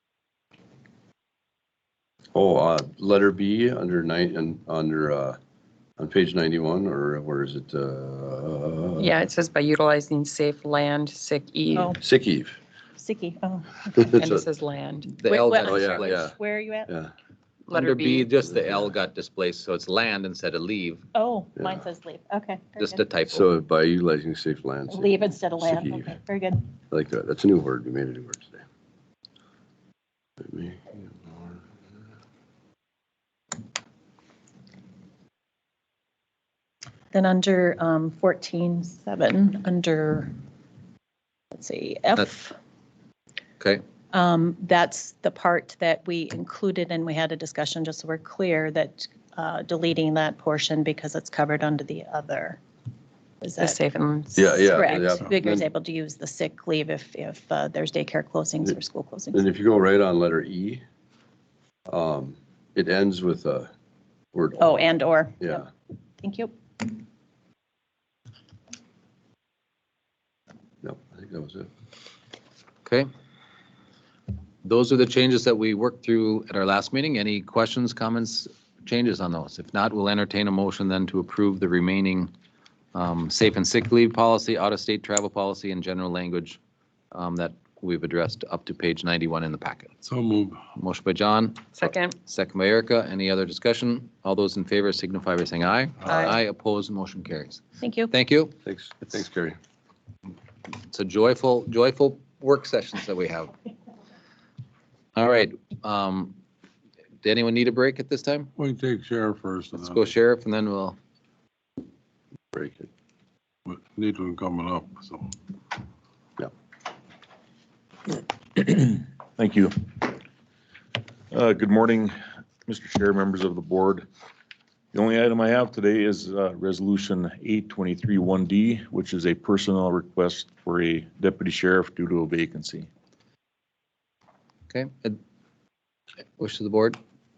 Oh, uh, letter B under nine, and under, uh, on page 91, or where is it? Uh, Yeah, it says by utilizing safe land, sick E, Oh, Sick Eve. Sicky, oh, and it It's a- says land. The Wait, L what- got Oh, yeah, displaced. yeah. where are you at? Yeah, Under Letter B, B, just the L got displaced, so it's land instead of leave, Oh, Yeah. mine says leave, okay. very just a good. typo. so by utilizing safe lands, I Leave instead of land, Sicky. okay, very good. like that, that's a new word, we made a new word today. Let me- Then under um, 14.7, under, let's see, F, Okay, um, that's the part that we included and we had a discussion, just so we're clear, that uh, deleting that portion because it's covered under the other. Is the that safe and. Yeah, yeah. yeah. correct? Vigor is Then- able to use the sick leave if, if uh, there's daycare closings or school closings. Then if you go right on letter E, um, it ends with a word. Oh, and/or. Yeah, Thank you. no, I think that was it. okay. Those are the changes that we worked through at our last meeting. Any questions, comments, changes on those? If not, we'll entertain a motion then to approve the remaining um, safe and sick leave policy, out-of-state travel policy, and general language um, that we've addressed up to page 91 in the packet. So move. Motion by John, Second, second by Erica. Any other discussion? All those in favor signify by saying aye. Aye. Uh, Aye, opposed, motion carries. Thank you. Thank you. Thanks, thanks, Gary. It's a joyful, joyful work sessions that we have. All right. um, Did anyone need a break at this time? We can take sheriff first. and Let's then go sheriff and then we'll, Break it. we Need one coming up, so. Thank you. Uh, Good morning, Mr. Chair, members of the board. The only item I have today is uh, Resolution 823-1D, which is a personnel request for a deputy sheriff due to a vacancy. okay. Wish of the board.